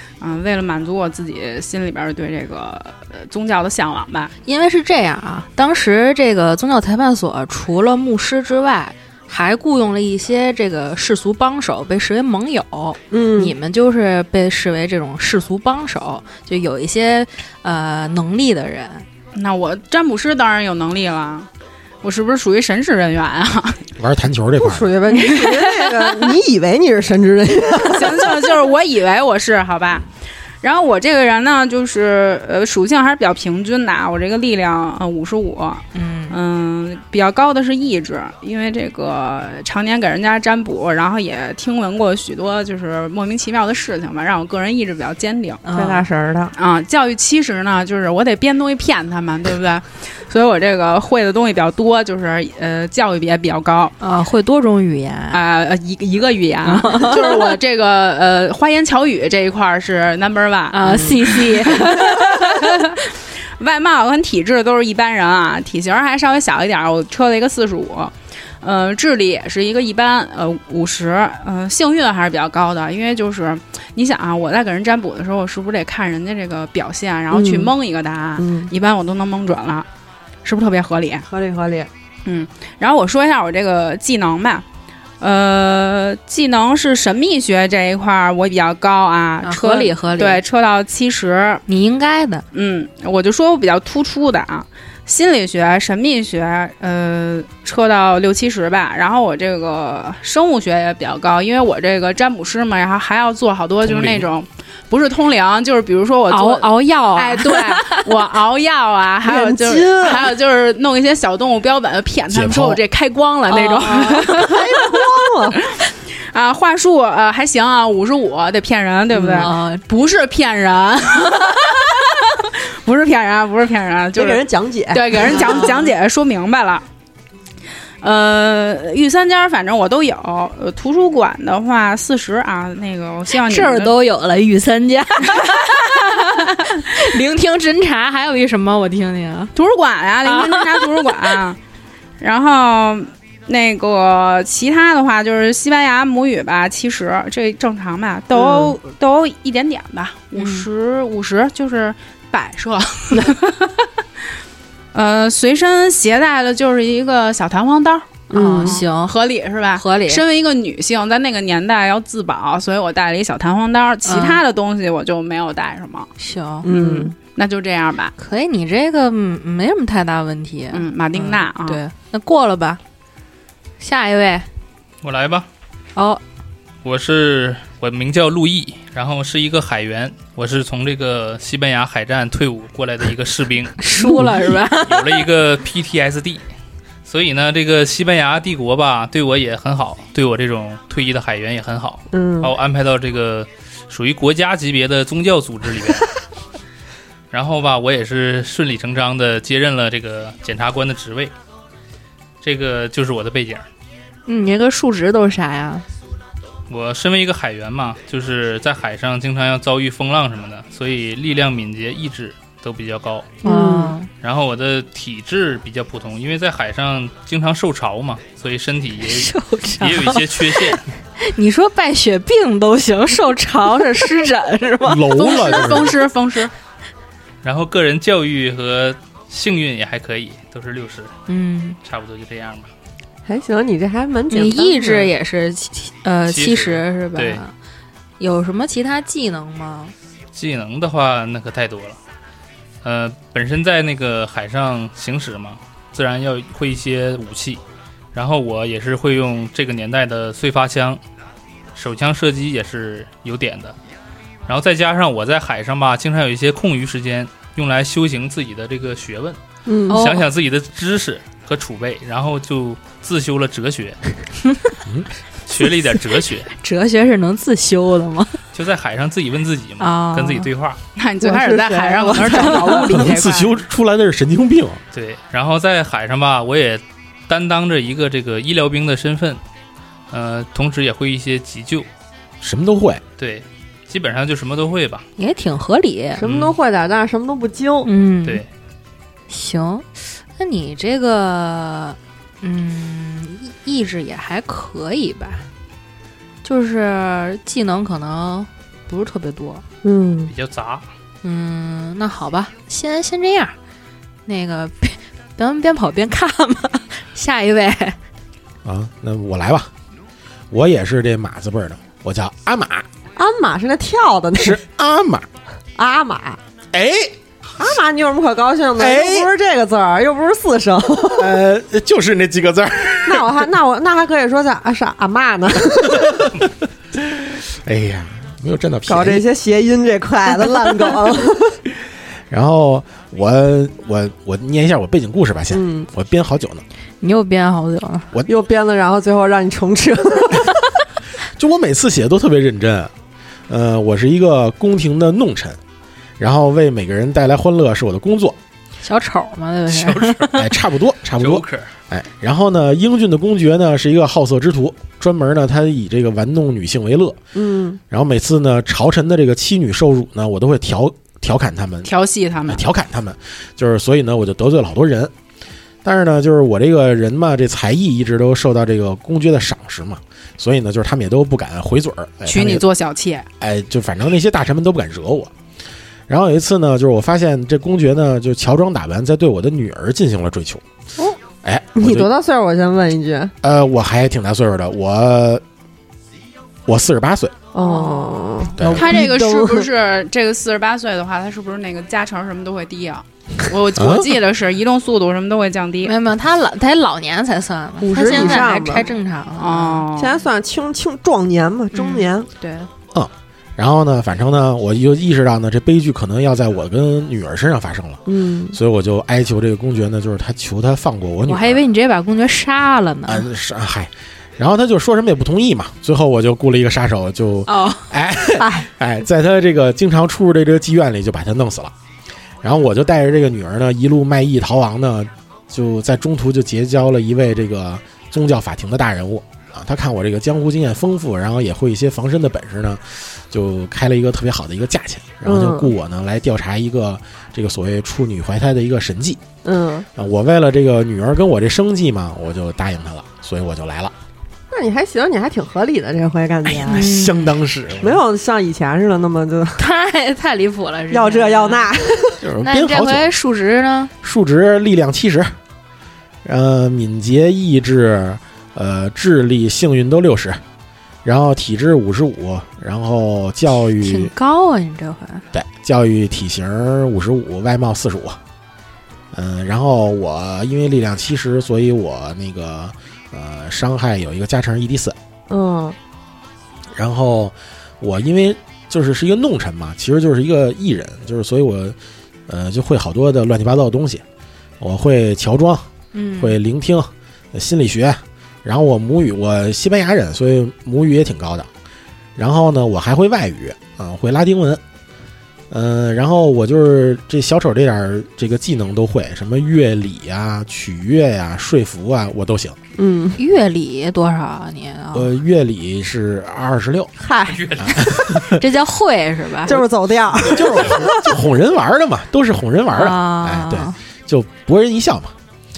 嗯，为了满足我自己心里边儿对这个呃宗教的向往吧。因为是这样啊，当时这个宗教裁判所除了牧师之外，还雇佣了一些这个世俗帮手，被视为盟友。嗯你们就是被视为这种世俗帮手，就有一些呃能力的人。那我占卜师当然有能力了，我是不是属于神职人员啊？ 玩弹球这不块儿属于呗？你属于那 个，你以为你是神职人员？行行，就是我以为我是好吧。然后我这个人呢，就是呃属性还是比较平均的啊，我这个力量呃五十五，嗯，嗯，比较高的是意志，因为这个常年给人家占卜，然后也听闻过许多就是莫名其妙的事情吧，让我个人意志比较坚定。嗯神儿的，啊，教育七十呢，就是我得编东西骗他们，对不对？所以我这个会的东西比较多，就是呃，教育也比较高。呃会多种语言。啊、呃一一个语言啊， 就是我这个呃花言巧语这一块儿是 number one 啊、c C，外貌跟体质都是一般人啊，体型还稍微小一点儿，我抽了一个四十五。呃，智力也是一个一般，呃，五十，呃，幸运还是比较高的，因为就是你想啊，我在给人占卜的时候，我是不是得看人家这个表现，然后去嗯蒙一个答案？嗯，一般我都能蒙准了，是不是特别合理？合理合理。然后我说一下我这个技能吧。呃，技能是神秘学这一块儿我比较高啊，啊车合理合理对，车到七十，你应该的。嗯，我就说我比较突出的啊。心理学、神秘学，呃，撤到六七十吧。然后我这个生物学也比较高，因为我这个占卜师嘛，然后还要做好多就是那种不是通灵，就是比如说我熬做熬药啊，哎， 对我熬药啊，还有就眼是睛还有就是弄一些小动物标本骗他们解说剖我这开光了那种、哦光了， 啊，话术呃还行啊，五十五得骗人，对不对？啊，不是骗 人， 不是骗人，不是骗人，就就给是人讲解。 对给人讲讲解说明白了。呃，御三家反正我都有，呃，图书馆的话四十啊，那个我希望你这儿们都有了，御三 家， 聆听侦查，还有一什么？我听听啊，图书馆呀、灵魂侦查图书馆、啊 然后那个其他的话就是西班牙母语吧，七十这正常吧，斗殴斗殴一点点吧，嗯五十五十就是摆设。 呃，随身携带的就是一个小弹簧刀，呃嗯，嗯行，合理是吧？合理，身为一个女性，在那个年代要自保，所以我带了一小弹簧刀，其他的东西我就没有带什么。行，嗯，那就这样吧。可以，你这个嗯没什么太大问题。嗯，马丁娜啊，嗯，对，那过了吧。下一位，我来吧。哦，我是我名叫陆毅，然后是一个海员，我是从这个西班牙海战退伍过来的一个士兵，输 了是吧？有了一个 PTSD，所以呢，这个西班牙帝国吧对我也很好，对我这种退役的海员也很好，嗯把我安排到这个属于国家级别的宗教组织里边。然后吧，我也是顺理成章的接任了这个检察官的职位，这个就是我的背景。嗯你这个数值都是啥呀？我身为一个海员嘛，就是在海上经常要遭遇风浪什么的，所以力量、敏捷、意志都比较高。嗯，然后我的体质比较普通，因为在海上经常受潮嘛，所以身体也受潮也有一些缺陷。你说败血病都行，受潮是湿疹是吧？ 楼风 了湿，就是风湿，风 湿。然后个人教育和幸运也还可以，都是六十， 嗯，差不多就这样吧。还行，你这还蛮简你单的。意志也是七呃七七十十是吧对？有什么其他技能吗？技能的话，那可太多了。呃，本身在那个海上行驶嘛，自然要会一些武器。然后我也是会用这个年代的碎发枪，手枪射击也是有点的。然后再加上我在海上吧，经常有一些空余时间用来修行自己的这个学问，嗯哦想想自己的知识和储备，然后就自修了哲学， 学了一点哲学，哲学是能自修的吗？就在海上自己问自己嘛，啊，跟自己对话。那你最开始在海上我可是能找不 着物理可这块能儿自修出来的是神经病，对，然后在海上吧，我也担当着一个这个医疗兵的身份，呃，同时也会一些急救，什么都会。对，基本上就什么都会吧。也挺合理。什么都会点儿，但是什么都不精。嗯，对，行，那你这个嗯意意志也还可以吧，就是技能可能不是特别多。嗯比较杂。嗯，那好吧，先先这样，那个边咱们边跑边看吧。下一位，啊，那我来吧，我也是这马字辈儿的，我叫阿马，鞍马是那跳的，那 是阿马。阿马。哎，阿马，你有什么可高兴的？哎又不是这个字儿，又不是四声，呃，就是那几个字儿。 那我还那我那还可以说叫啊是阿妈呢。哎呀，没有占到搞便这宜。些谐音这块的烂梗，然后我我我念一下我背景故事吧，先，嗯，我编好久呢。你又编好久了，又编了，然后最后让你重置。就我每次写的都特别认真。呃，我是一个宫廷的弄臣，然后为每个人带来欢乐是我的工作，小丑嘛，对不小对？丑 哎，差不多，差不多， Joker，哎。然后呢，英俊的公爵呢是一个好色之徒，专门呢他以这个玩弄女性为乐。嗯，然后每次呢，朝臣的这个妻女受辱呢，我都会调调侃他们，调戏他们啊，。调侃他们，就是所以呢，我就得罪了好多人。但是呢，就是我这个人嘛，这才艺一直都受到这个公爵的赏识嘛，所以呢，就是他们也都不敢回嘴儿，哎、娶他们也你做小 妾，哎，就反正那些大臣们都不敢惹我。然后有一次呢，就是我发现这公爵呢，就乔装打扮，在对我的女儿进行了追求。哦，哎，我你就多大岁数？我先问一句。呃，我还挺大岁数的，我我四十八岁。哦，对 他这个是不是这个四十八岁的话，他是不是那个加成什么都会低啊？我我记得是移动速度什么都会降低没。有没有，他老他老年才算嘛， 50他现以在上还吧太正常啊了。哦，现在算青青壮年嘛，中年。对，然后呢，反正呢，我就意识到呢，这悲剧可能要在我跟女儿身上发生了，嗯，所以我就哀求这个公爵呢，就是他求他放过我女儿。我还以为你直接把公爵杀了呢。嗯是啊嗨，然后他就说什么也不同意嘛。最后我就雇了一个杀手，就哦， 哎哎，哎，在他这个经常出入的这个妓院里就把他弄死了。然后我就带着这个女儿呢，一路卖艺逃亡呢，就在中途就结交了一位这个宗教法庭的大人物啊。他看我这个江湖经验丰富，然后也会一些防身的本事呢，就开了一个特别好的一个价钱，然后就雇我呢来调查一个这个所谓处女怀胎的一个神迹嗯，啊。我为了这个女儿跟我这生计嘛，我就答应他了，所以我就来了，那你还行，你还挺合理的，这回感觉、嗯相当是没有像以前似的那么就太太离谱了，要这要。那。就是那你编这好久。回数值呢？数值力量七十，呃，敏捷、意志、呃，智力、幸运都六十，然后体质五十五，然后教挺育高啊，你这回。对教育体型五十五，外貌四十五，嗯，然后我因为力量七十，所以我那个呃伤害有一个加成一 d 四，嗯然后我因为就是是一个弄臣嘛，其实就是一个艺人，就是所以我呃就会好多的乱七八糟的东西，我会乔装。嗯，会聆听呃心理学，然后我母语我西班牙人，所以母语也挺高的。然后呢，我还会外语啊、会拉丁文，嗯、然后我就是这小丑这点儿这个技能都会，什么乐理啊、取悦呀、说服啊，我都行。嗯，月理多少啊你？啊呃，乐理是二 十六，嗨，阅历这叫会是吧？就是走调。就是我就哄人玩儿的嘛，都是哄人玩儿的。哎啊，对就博人一笑嘛。